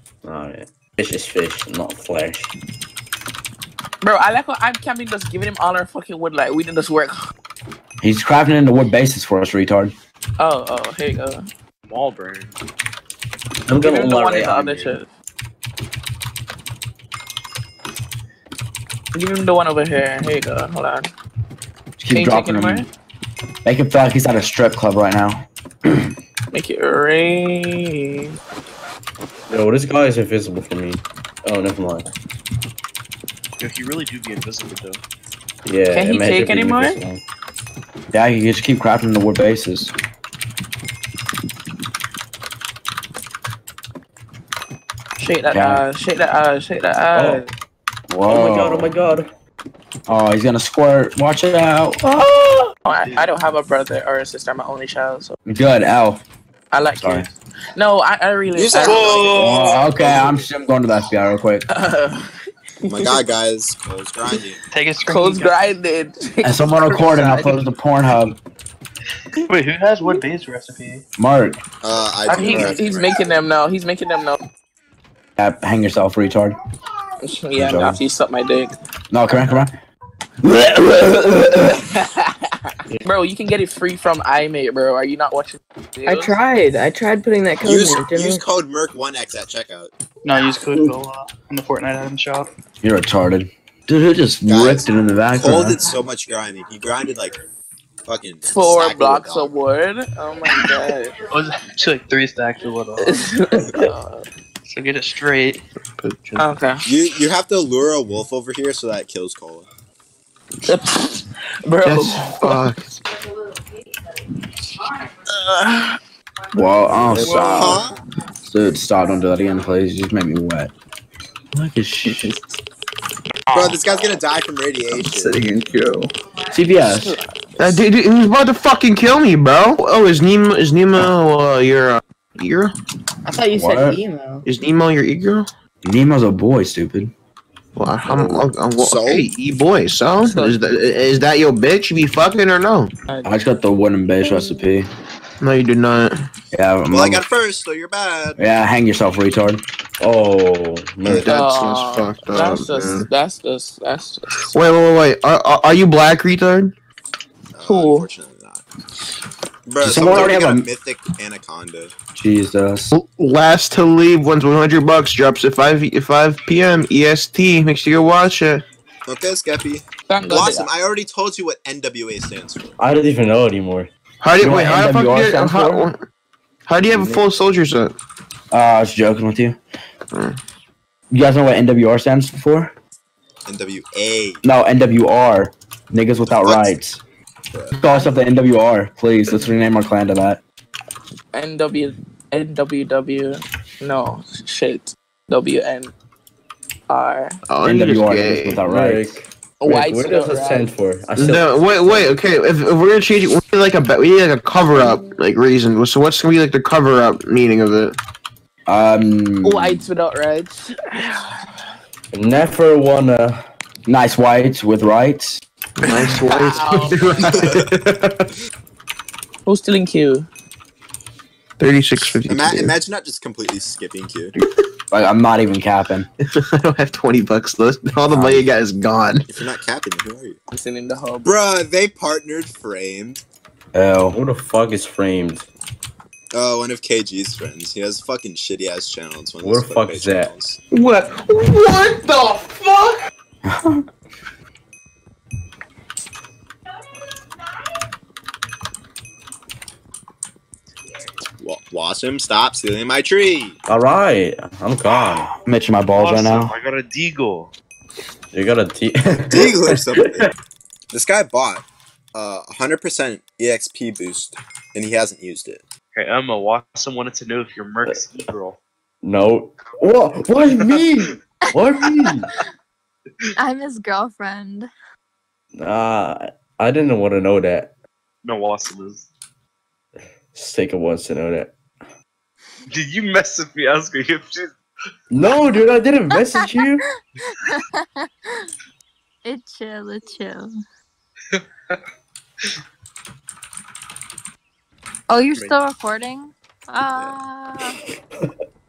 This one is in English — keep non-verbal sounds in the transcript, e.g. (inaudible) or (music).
Alright. Fish is fish, not flesh. Bro, I like how I'm camping just giving him all our fucking wood like we didn't just work. He's crafting into wood bases for us, retard. Oh, oh, here you go. Wall brain. I'm Give gonna him the one in the on other you. chest. Give him the one over here. Here you go. Hold on. Just Can keep dropping him. him Make him feel like he's at a strip club right now. (clears throat) Make it rain. Yo, this guy is invisible for me. Oh, never mind. Yo, he really do be invisible though. Yeah. Can he take anymore? invisible. Yeah, you just keep crafting the wood bases. Shake that Yeah. ass, shake that ass, shake that oh. ass. Whoa. Oh my god! Oh my god! Oh, he's gonna squirt. Watch it out. Oh, I, I don't have a brother or a sister. I'm an only child, so Good, L. I like Sorry. kids. No, I, I really. You said- I really Oh, okay, I'm, I'm going to the FBI real quick. (laughs) Oh my god, guys, Cole's grinding. Take a screen. Cole's grinded. And someone record and I'll post the Pornhub. Wait, who has what base recipe? Mark, Uh, I Uh, do he, have he's right making them now. He's making them now. yeah, hang yourself, retard. Yeah, job. after you suck my dick. No, come on, come on. (laughs) bro, you can get it free from iMate, bro. Are you not watching? I tried. I tried putting that code Use, in. It didn't use code MERC1X at checkout. No, use code Gola in the Fortnite item shop. You're retarded. Dude, who just Guys, ripped it in the Cole background? did so much grinding. He grinded like fucking Four blocks of of wood. Oh my (laughs) god. It was actually like three stacks of wood. Uh, (laughs) So get it straight. okay, You you have to lure a wolf over here so that it kills Cola. Bro. That's fuck. Uh, Whoa, oh, stop. Huh? Dude, stop, don't do that again, please. You just make me wet. Look at shit. Bro, this guy's gonna die from radiation. sitting in queue. CBS. Uh, dude, dude, he was about to fucking kill me, bro. Oh, is Nemo? Is Nemo uh, your uh, e-girl? I thought you What? said Nemo. Is Nemo your e-girl? Nemo's a boy, stupid. Well, I'm, I'm, I'm, well, So? okay, e-boy. So is that, is that your bitch? You be fucking or no? I just got the wooden base recipe. No, you did not. Yeah, I'm, Well, I got first, so you're bad. yeah, hang yourself, retard. Oh man. That's uh, just fucked up. That's man. just. That's just. That's just. Wait, wait, wait, wait. Are, are, are you black, retard? Uh, Who? Unfortunately not. Bro, Does someone someone already already got have a a- mythic anaconda. Jesus. Last to leave wins 100 bucks. Drops at 5 e- 5 p.m. EST. Make sure you go watch it. Okay, Skeppy. Thank God. Blossom, I already told you what NWA stands for. I don't even know anymore. How do You you, know wait? How the fuck NWR do you, stands how, how do you have a full soldier set? Uh, I was joking with you. Mm. You guys know what NWR stands for? NWA. No, NWR. Niggas without rights. Call us the NWR, please. Let's rename our clan to that. NW NWW. No shit. WN. R. Oh, you just NWR, gay. niggas without rights. Rick, Rick, White what does it stand for? No, wait, wait. Okay, if, if we're gonna change it, we need like a we need like a cover up like reason. So what's gonna be like the cover up meaning of it? Um, Whites without rights. (sighs) never wanna. nice whites with rights. Nice white. Who's (laughs) still in queue? Thirty-six fifty. Ima- imagine not just completely skipping Q. Like, I'm not even capping. (laughs) I don't have twenty bucks left. (laughs) All the money you got is gone. If you're not capping, who are you? Listening in the hub. Bruh, they partnered framed. Ew. Oh. Who the fuck is framed? Oh, one of KG's friends. He has fucking shitty ass channels. One of Where the fuck clickbait is that? channels. What? What the fuck? Wa- Watch him stop stealing my tree. All right, I'm gone. I'm itching my balls right now. I got a deagle. You got a T. (laughs) (laughs) Deagle or something. This guy bought uh 100% EXP boost, and he hasn't used it. Hey Emma, Watson wanted to know if you're Merc's e-girl. No. What? Why me? Why me? I'm his girlfriend. Nah, I didn't want to know that. No, Watson is. Just take it once to know that. Did you mess with me asking if she's No, dude, I didn't message you. (laughs) it chill, it chill. (laughs) oh, you're still recording? Uh, (laughs)